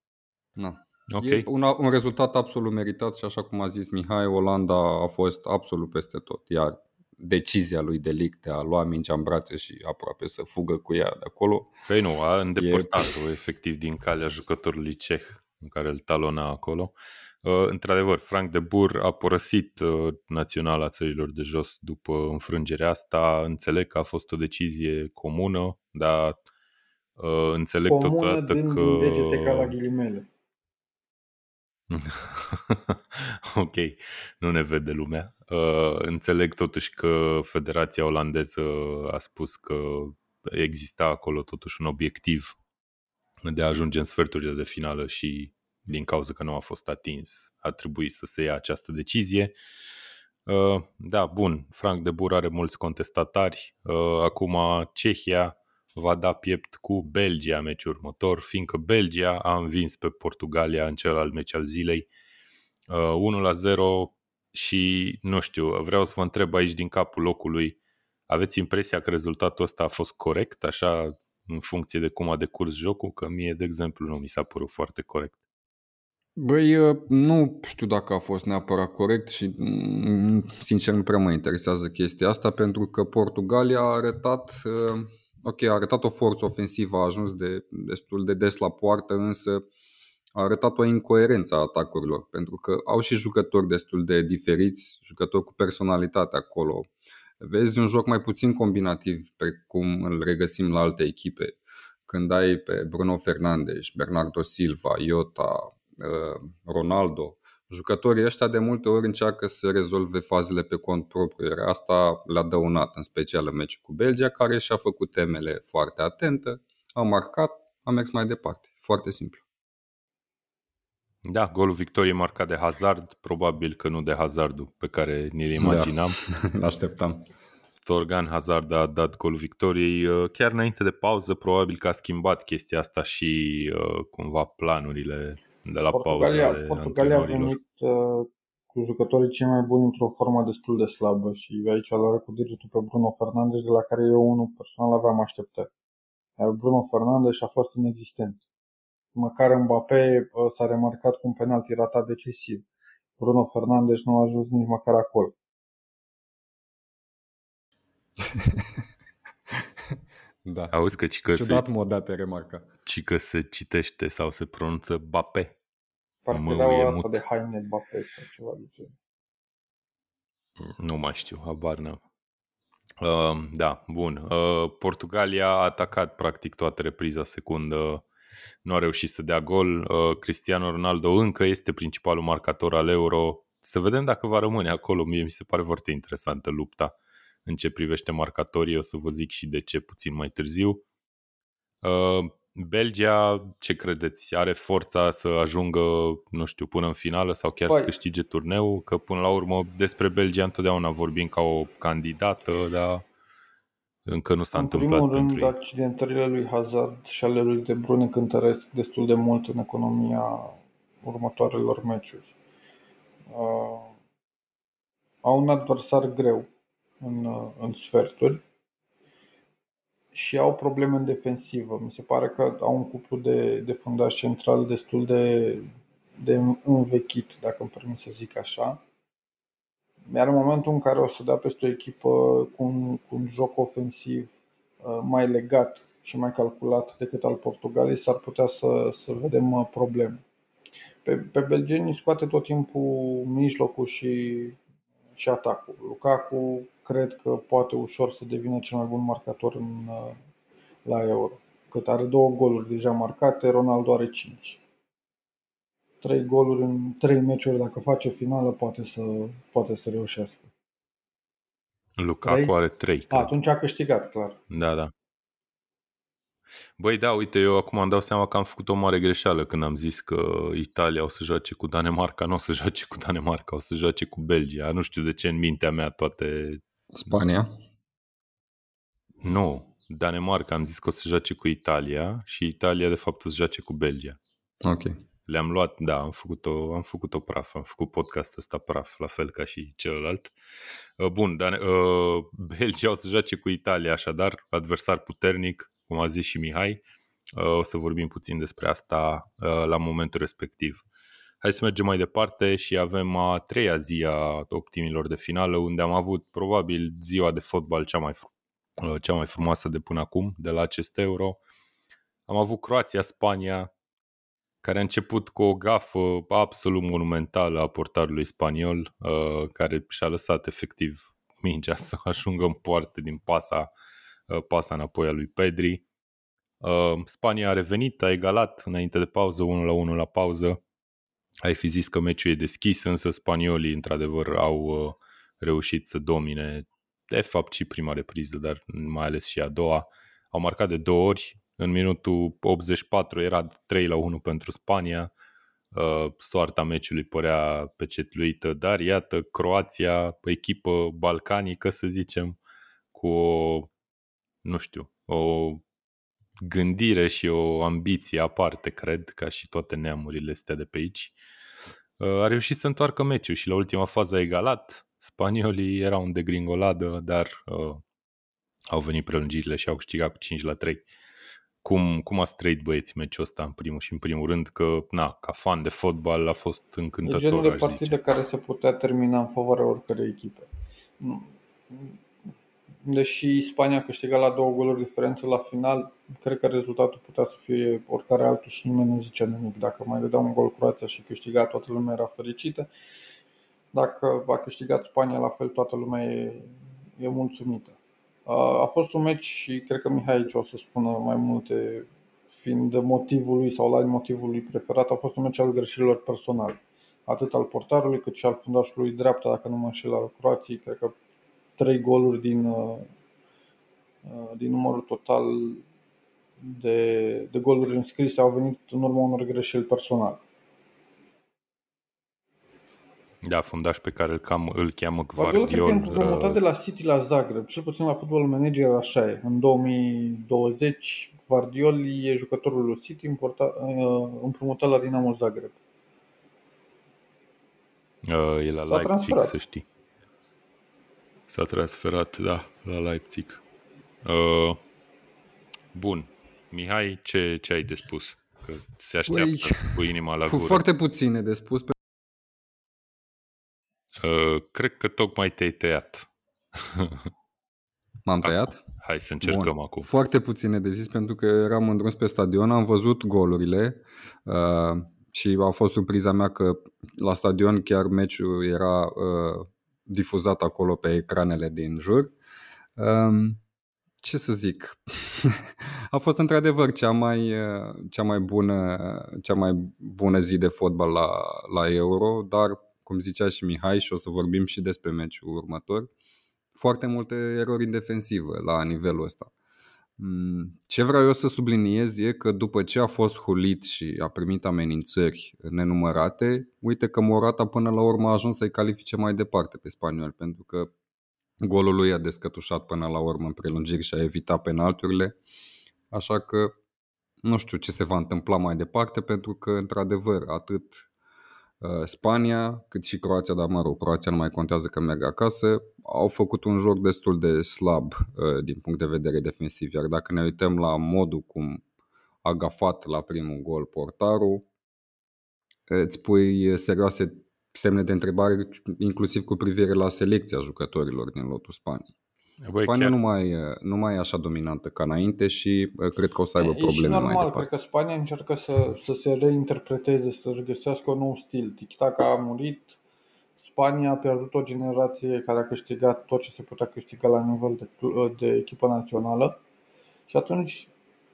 Na. Ok. E un, un rezultat absolut meritat și așa cum a zis Mihai, Olanda a fost absolut peste tot. Iar decizia lui Delic de a lua mingea în brațe și aproape să fugă cu ea de acolo, Păi nu, a îndepărtat-o efectiv din calea jucătorului ceh în care îl talona acolo. Uh, într-adevăr, Frank de Bur a părăsit uh, naționala țărilor de jos după înfrângerea asta. Înțeleg că a fost o decizie comună, dar uh, înțeleg Comună totodată dând că... din degete ca la ghilimele. ok, nu ne vede lumea. Uh, înțeleg totuși că Federația Olandeză a spus că exista acolo totuși un obiectiv de a ajunge în sferturile de finală și din cauza că nu a fost atins, a trebuit să se ia această decizie. Uh, da, bun, Frank de Bur are mulți contestatari. Uh, acum Cehia va da piept cu Belgia meciul următor, fiindcă Belgia a învins pe Portugalia în celălalt meci al zilei 1 uh, la 0 și nu știu, vreau să vă întreb aici din capul locului, aveți impresia că rezultatul ăsta a fost corect, așa în funcție de cum a decurs jocul, că mie, de exemplu, nu mi s-a părut foarte corect. Băi, nu știu dacă a fost neapărat corect și mm, sincer nu prea mă interesează chestia asta pentru că Portugalia a arătat, ok, a arătat o forță ofensivă, a ajuns de, destul de des la poartă, însă a arătat o incoerență a atacurilor pentru că au și jucători destul de diferiți, jucători cu personalitate acolo. Vezi un joc mai puțin combinativ precum îl regăsim la alte echipe. Când ai pe Bruno Fernandes, Bernardo Silva, Iota, Uh, Ronaldo. Jucătorii ăștia de multe ori încearcă să rezolve fazele pe cont propriu, iar asta le-a dăunat, în special în meciul cu Belgia, care și-a făcut temele foarte atentă, a marcat, a mers mai departe. Foarte simplu. Da, golul victoriei marcat de Hazard, probabil că nu de Hazardul pe care ni-l imaginam. Da, așteptam. Torgan Hazard a dat golul victoriei uh, chiar înainte de pauză, probabil că a schimbat chestia asta și uh, cumva planurile de la Portugalia, pauzele Portugalia a venit uh, cu jucătorii cei mai buni într-o formă destul de slabă și aici îl arăt cu degetul pe Bruno Fernandes, de la care eu unul personal aveam așteptări. Iar Bruno Fernandes a fost inexistent. Măcar Mbappé uh, s-a remarcat cu un penalti ratat decisiv. Bruno Fernandes nu a ajuns nici măcar acolo. Da. Auzi că, că Ciudat se, modat te remarca. Ci că se citește sau se pronunță Bape. Parcă era asta de haine Bape sau ceva de genul. Nu mai știu, habar n-am. Uh, da, bun. Uh, Portugalia a atacat practic toată repriza secundă, nu a reușit să dea gol. Uh, Cristiano Ronaldo încă este principalul marcator al Euro. Să vedem dacă va rămâne acolo. Mie mi se pare foarte interesantă lupta. Uh, în ce privește marcatorii, o să vă zic și de ce puțin mai târziu. Uh, Belgia, ce credeți? Are forța să ajungă, nu știu, până în finală sau chiar păi. să câștige turneul? Că până la urmă despre Belgia întotdeauna vorbim ca o candidată, dar încă nu s-a în întâmplat primul rând, ei. accidentările lui Hazard și ale lui De Bruyne cântăresc destul de mult în economia următoarelor meciuri. Uh, au un adversar greu în, în sferturi și au probleme în defensivă. Mi se pare că au un cuplu de, de fundaș central destul de, de învechit, dacă îmi permit să zic așa. Iar în momentul în care o să dea peste o echipă cu un, cu un joc ofensiv uh, mai legat și mai calculat decât al Portugaliei, s-ar putea să, să vedem uh, probleme. Pe, pe belgenii scoate tot timpul mijlocul și, și atacul. Lukaku cred că poate ușor să devină cel mai bun marcator în, uh, la Euro. Cât are două goluri deja marcate, Ronaldo are 5. Trei goluri în trei meciuri, dacă face finală, poate să, poate să reușească. Lukaku 3? are 3. A, atunci a câștigat, clar. Da, da. Băi, da, uite, eu acum îmi dau seama că am făcut o mare greșeală când am zis că Italia o să joace cu Danemarca, nu o să joace cu Danemarca, o să joace cu Belgia. Nu știu de ce în mintea mea toate Spania? Nu, Danemarca am zis că o să joace cu Italia și Italia de fapt o să joace cu Belgia. Ok. Le-am luat, da, am făcut-o, am făcut-o praf, am făcut podcastul ăsta praf, la fel ca și celălalt. Uh, bun, Dan- uh, Belgia o să joace cu Italia, așadar, adversar puternic, cum a zis și Mihai. Uh, o să vorbim puțin despre asta la momentul respectiv. Hai să mergem mai departe și avem a treia zi a optimilor de finală, unde am avut probabil ziua de fotbal cea mai, uh, cea mai frumoasă de până acum, de la acest euro. Am avut Croația-Spania, care a început cu o gafă absolut monumentală a portarului spaniol, uh, care și-a lăsat efectiv mingea să ajungă în poartă din pasa, uh, pasa înapoi a lui Pedri. Spania a revenit, a egalat înainte de pauză, 1 la 1 la pauză ai fi zis că meciul e deschis, însă spaniolii într-adevăr au uh, reușit să domine, de fapt și prima repriză, dar mai ales și a doua. Au marcat de două ori, în minutul 84 era 3 la 1 pentru Spania, uh, soarta meciului părea pecetluită, dar iată, Croația, echipă balcanică, să zicem, cu o, nu știu, o gândire și o ambiție aparte, cred, ca și toate neamurile astea de pe aici, uh, a reușit să întoarcă meciul și la ultima fază a egalat. Spaniolii erau în degringoladă, dar uh, au venit prelungirile și au câștigat cu 5 la 3. Cum, cum a trăit băieții meciul ăsta în primul și în primul rând că, na, ca fan de fotbal a fost încântător, E genul de aș partide zice. care se putea termina în favoarea oricărei echipe. Deși Spania a câștigat la două goluri diferență la final, cred că rezultatul putea să fie oricare altul și nimeni nu zicea nimic. Dacă mai dădea un gol Croația și câștiga, toată lumea era fericită. Dacă a câștigat Spania, la fel toată lumea e, e mulțumită. A fost un meci și cred că Mihai aici o să spună mai multe, fiind motivul lui sau la motivul lui preferat, a fost un meci al greșelilor personale. Atât al portarului cât și al fundașului dreapta, dacă nu mă înșel, al Croației, cred că trei goluri din, uh, uh, din numărul total de, de goluri înscrise au venit în urma unor greșeli personale. Da, fundaș pe care îl, cam, îl cheamă Guardiola cred că e Gvardiol. împrumutat uh, de la City la Zagreb, cel puțin la Football Manager așa e. În 2020 Guardiol e jucătorul lui City importa- uh, împrumutat la Dinamo Zagreb. Uh, e la S-a Leipzig, transferat. să știi. S-a transferat, da, la Leipzig. Uh, bun. Mihai, ce, ce ai de spus? Că se așteaptă Păi, cu inima la Cu gură. foarte puține de spus, pe- Uh, cred că tocmai te-ai tăiat. m-am tăiat. Hai să încercăm Bun. acum. Foarte puține de zis pentru că eram în drum spre stadion, am văzut golurile uh, și a fost surpriza mea că la stadion chiar meciul era uh, difuzat acolo pe ecranele din jur. Um, ce să zic? a fost într-adevăr cea mai, uh, cea mai bună cea mai bună zi de fotbal la, la Euro, dar cum zicea și Mihai și o să vorbim și despre meciul următor, foarte multe erori în defensivă la nivelul ăsta. Mm, Ce vreau eu să subliniez e că după ce a fost hulit și a primit amenințări nenumărate, uite că Morata până la urmă a ajuns să-i califice mai departe pe spaniol, pentru că golul lui a descătușat până la urmă în prelungiri și a evitat penalturile, așa că nu știu ce se va întâmpla mai departe, pentru că, într-adevăr, atât uh, Spania, cât și Croația, dar mă rog, Croația nu mai contează că merg acasă, au făcut un joc destul de slab uh, din punct de vedere defensiv. Iar dacă ne uităm la modul cum a gafat la primul gol portarul, îți pui serioase semne de întrebare, inclusiv cu privire la selecția jucătorilor din lotul Spaniei. Băi, Spania chiar, nu mai, nu mai e așa dominantă ca înainte și uh, cred că o să aibă E și probleme mai normal, departe. cred că Spania încearcă să, să se reinterpreteze, să-și găsească un nou stil. Tic-tac a murit, Spania a pierdut o generație care a câștigat tot ce se putea câștiga la nivel de, cl- de echipă națională și atunci